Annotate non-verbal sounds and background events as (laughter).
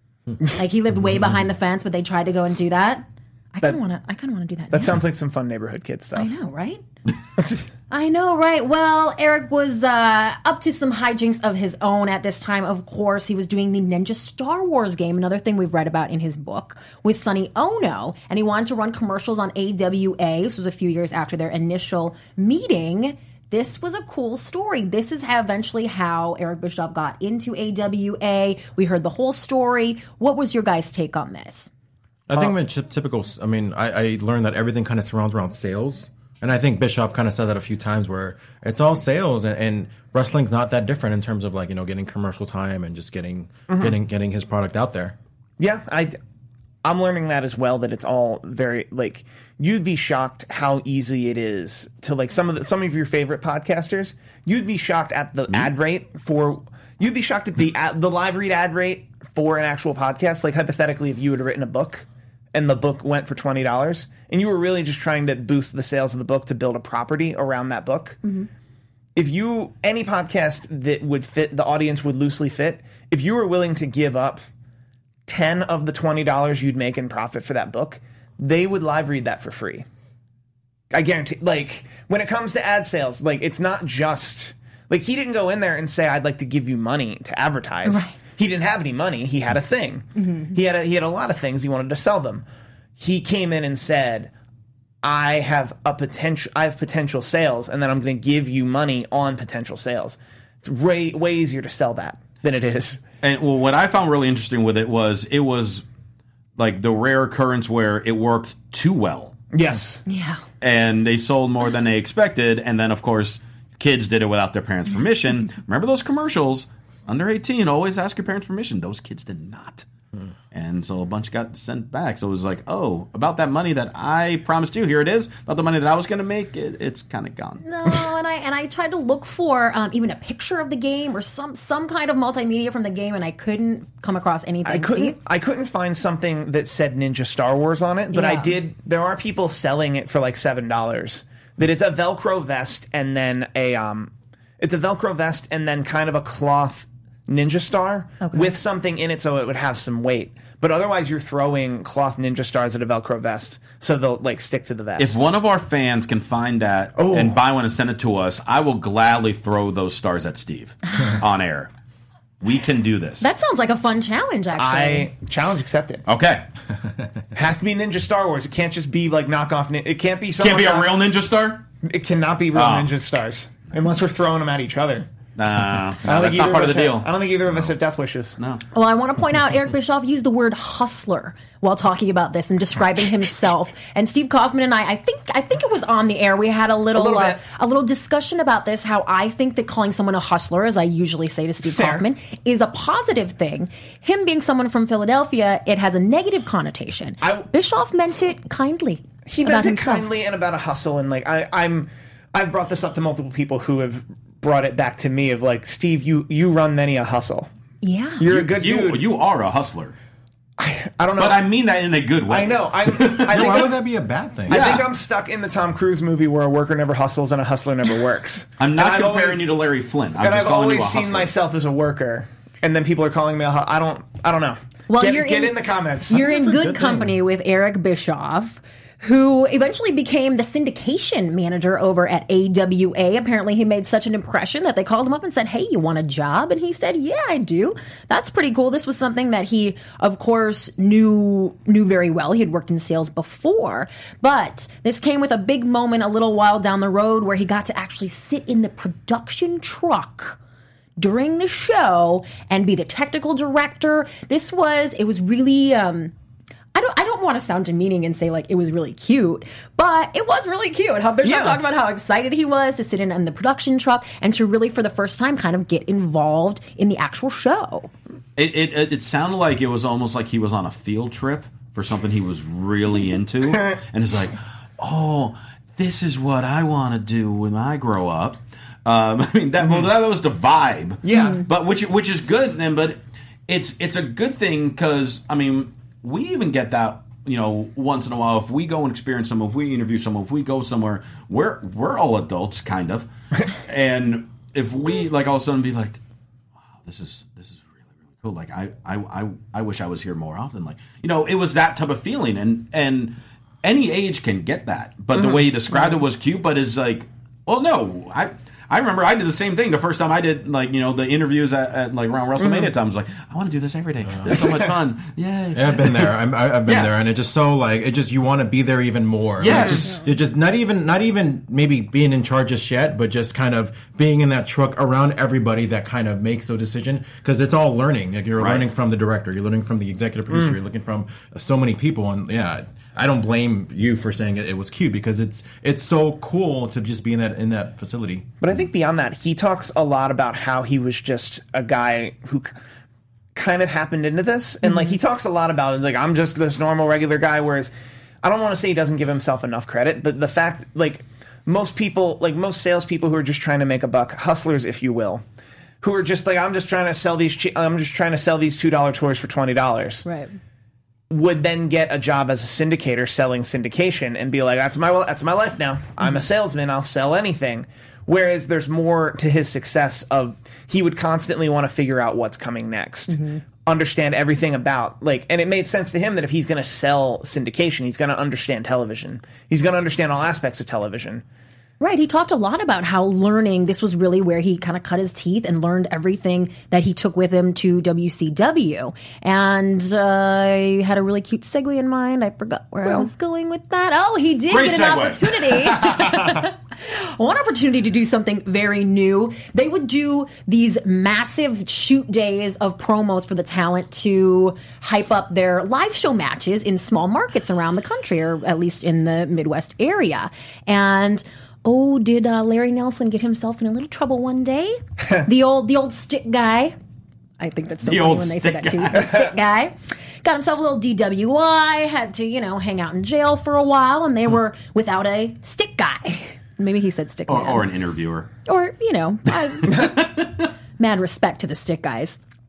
(laughs) like he lived way behind the fence, but they tried to go and do that. I kind of want to. I kind of want to do that. That now. sounds like some fun neighborhood kid stuff. I know, right? (laughs) I know, right? Well, Eric was uh, up to some hijinks of his own at this time. Of course, he was doing the Ninja Star Wars game, another thing we've read about in his book, with Sonny Onoo, and he wanted to run commercials on AWA. This was a few years after their initial meeting. This was a cool story. This is how eventually how Eric Bischoff got into AWA. We heard the whole story. What was your guys' take on this? I think uh, when ty- typical, I mean, I, I learned that everything kind of surrounds around sales. And I think Bischoff kind of said that a few times where it's all sales and, and wrestling's not that different in terms of like, you know, getting commercial time and just getting, mm-hmm. getting, getting his product out there. Yeah, I, I'm learning that as well. That it's all very like you'd be shocked how easy it is to like some of the, some of your favorite podcasters. You'd be shocked at the hmm? ad rate for. You'd be shocked at the ad, the live read ad rate for an actual podcast. Like hypothetically, if you had written a book and the book went for twenty dollars, and you were really just trying to boost the sales of the book to build a property around that book. Mm-hmm. If you any podcast that would fit the audience would loosely fit, if you were willing to give up 10 of the $20 you'd make in profit for that book, they would live read that for free. I guarantee like when it comes to ad sales, like it's not just like he didn't go in there and say I'd like to give you money to advertise. Right. He didn't have any money. He had a thing. Mm-hmm. He had a, he had a lot of things he wanted to sell them. He came in and said I have a potential I have potential sales and then I'm going to give you money on potential sales. It's way way easier to sell that than it is. And well, what I found really interesting with it was it was like the rare occurrence where it worked too well, Yes. Yeah. and they sold more than they expected, and then of course kids did it without their parents' permission. (laughs) Remember those commercials? Under eighteen, always ask your parents' permission. Those kids did not. And so a bunch got sent back. So it was like, oh, about that money that I promised you, here it is. About the money that I was going to make, it, it's kind of gone. No, and I and I tried to look for um, even a picture of the game or some some kind of multimedia from the game, and I couldn't come across anything. I couldn't. Steve? I couldn't find something that said Ninja Star Wars on it, but I did. There are people selling it for like seven dollars. That it's a Velcro vest and then a um, it's a Velcro vest and then kind of a cloth Ninja Star Okay. with something in it so it would have some weight. But otherwise, you're throwing cloth Ninja Stars at a Velcro vest, so they'll like stick to the vest. If one of our fans can find that Oh. and buy one and send it to us, I will gladly throw those stars at Steve (laughs) on air. We can do this. That sounds like a fun challenge, actually. I challenge accepted. okay. (laughs) Has to be Ninja Star Wars. It can't just be like knockoff. Nin- It can't be. Someone Can't be a knock- real ninja star? It cannot be real Oh. Ninja Stars unless we're throwing them at each other. Nah, (laughs) I don't that's think not either part of the have- deal. I don't think either of us have death wishes. No. Well, I want to point out Eric Bischoff used the word hustler while talking about this and describing (laughs) himself. And Steve Kaufman and I, I think, I think it was on the air. We had a little, little uh, a little discussion about this. How I think that calling someone a hustler, as I usually say to Steve Fair. Kaufman, is a positive thing. Him being someone from Philadelphia, it has a negative connotation. I- Bischoff meant it kindly. He meant it himself. kindly and about a hustle and like I, I'm. I've brought this up to multiple people who have brought it back to me of like Steve, you you run many a hustle. Yeah. You're a good You, dude. you are a hustler. I don't know. But I mean that in a good way. I know. I, (laughs) I think Why I'm, would that be a bad thing? I think I'm stuck in the Tom Cruise movie where a worker never hustles and a hustler never works. (laughs) I'm not And comparing always- you to Larry Flynt. I'm and just I've calling you a always seen hustler. myself as a worker, and then people are calling me a. hu- I don't. I don't know. Well, get, you're get in- in, the comments. You're in good, good company thing. with Eric Bischoff, who eventually became the syndication manager over at AWA. Apparently, he made such an impression that they called him up and said, Hey, you want a job? And he said, Yeah, I do. That's pretty cool. This was something that he, of course, knew knew very well. He had worked in sales before, but this came with a big moment a little while down the road where he got to actually sit in the production truck during the show and be the technical director. This was it was really um I don't I don't want to sound demeaning and say like it was really cute, but it was really cute. How Bischoff Yeah. talked about how excited he was to sit in on the production truck and to really for the first time kind of get involved in the actual show. It, it, it, sounded like it was almost like he was on a field trip for something he was really into. (laughs) and it's like, oh, this is what I want to do when I grow up. Um, (laughs) I mean, that, well, that was the vibe. Yeah. But which, which is good then, but it's, it's a good thing because, I mean, we even get that you know, once in a while, if we go and experience someone, if we interview someone, if we go somewhere, we're we're all adults, kind of, (laughs) and if we like all of a sudden be like, wow, this is this is really really cool. Like I I I, I wish I was here more often. Like you know, it was that type of feeling, and and any age can get that. But the mm-hmm. way he described it mm-hmm. was cute, but is like, well, no, I. I remember I did the same thing the first time I did like you know the interviews at, at like around mm-hmm. WrestleMania time. I was like, I want to do this every day. This is so much (laughs) fun. Yay! Yeah, I've been there. I'm, I- I've been Yeah. there, and it just so like it just you want to be there even more. Like, Yes. just, you're just not even not even maybe being in charge just yet, but just kind of being in that truck around everybody that kind of makes a decision because it's all learning. Like you're Right. learning from the director, you're learning from the executive producer, mm. you're looking from so many people, and yeah. I don't blame you for saying it, it was cute because it's it's so cool to just be in that in that facility. But I think beyond that, he talks a lot about how he was just a guy who kind of happened into this, and like he mm-hmm. talks a lot about it, like I'm just this normal regular guy. Whereas I don't want to say he doesn't give himself enough credit, but the fact like most people, like most salespeople who are just trying to make a buck, hustlers, if you will, who are just like I'm just trying to sell these, che- I'm just trying to sell these two dollar tours for twenty dollars Right. Would then get a job as a syndicator selling syndication and be like, that's my that's my life now. I'm a mm-hmm. salesman. I'll sell anything. Whereas there's more to his success of he would constantly want to figure out what's coming next, mm-hmm. understand everything about like, and it made sense to him that if he's going to sell syndication, he's going to understand television. He's going to understand all aspects of television. Right. He talked a lot about how learning, this was really where he kind of cut his teeth and learned everything that he took with him to WCW. And uh, I had a really cute segue in mind. I forgot where I was going with that. Oh, he did get an segue. opportunity. (laughs) One opportunity to do something very new. They would do these massive shoot days of promos for the talent to hype up their live show matches in small markets around the country, or at least in the Midwest area. And oh, did uh, Larry Nelson get himself in a little trouble one day? (laughs) the old, the old stick guy. I think that's so The funny old when they say stick that too. The stick guy got himself a little DWI, had to you know hang out in jail for a while, and they were without a stick guy. Maybe he said stick Or, man, or an interviewer. or you know, I, (laughs) mad respect to the stick guys.